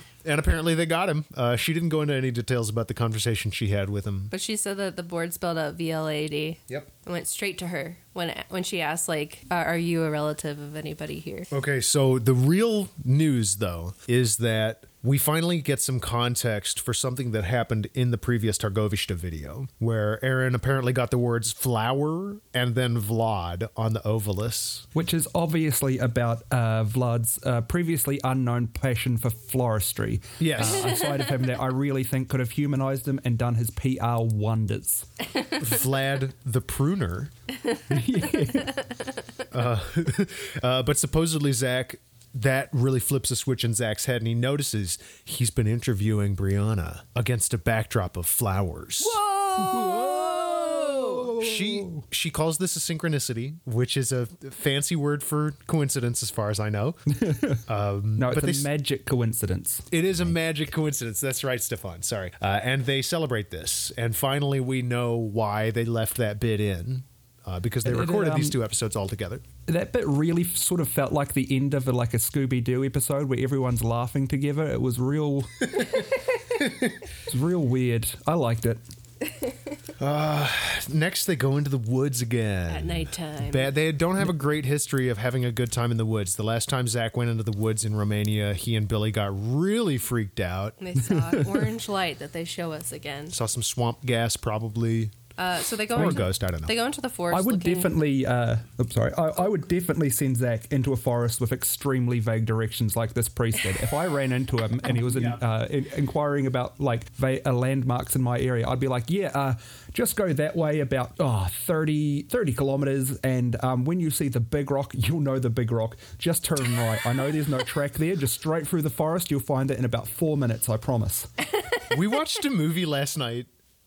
And apparently they got him. Uh, she didn't go into any details about the conversation she had with him. But she said that the board spelled out VLAD. Yep. It went straight to her when when she asked, like, "Uh, are are you a relative of anybody here? Okay, so the real news, though, is that we finally get some context for something that happened in the previous Targovishta video, where Aaron apparently got the words flower and then Vlad on the ovalus. Which is obviously about uh, Vlad's uh, previously unknown passion for floristry. Yes. Uh, a side of him that I really think could have humanized him and done his PR wonders. Vlad the pruner. uh, uh, but supposedly, Zach, that really flips a switch in Zach's head, and he notices he's been interviewing Brianna against a backdrop of flowers. She she calls this a synchronicity, which is a fancy word for coincidence, as far as I know. No, it's But a they s- magic coincidence. It is a magic coincidence. That's right, Stefan. Sorry. Uh, and they celebrate this. And finally, we know why they left that bit in uh, because they It- it, recorded these um, two episodes all together. That bit really f- sort of felt like the end of a, like a Scooby Doo episode where everyone's laughing together. It was real. it's real weird. I liked it. Next, they go into the woods again. At nighttime. Bad. They don't have a great history of having a good time in the woods. The last time Zach went into the woods in Romania, he and Billy got really freaked out. They saw an orange light that they show us again. Saw some swamp gas, probably. Uh, so they go Or into, ghost, I don't know. They go into the forest. I would looking- definitely. Uh, I'm sorry. I, I would definitely send Zach into a forest with extremely vague directions, like this priest did. If I ran into him and he was in, uh, in, inquiring about like va- uh, landmarks in my area, I'd be like, "Yeah, uh, just go that way about oh, 30, 30 kilometers, and um, when you see the big rock, you'll know the big rock. Just turn right. I know there's no track there. Just straight through the forest. You'll find it in about four minutes. I promise." we watched a movie last night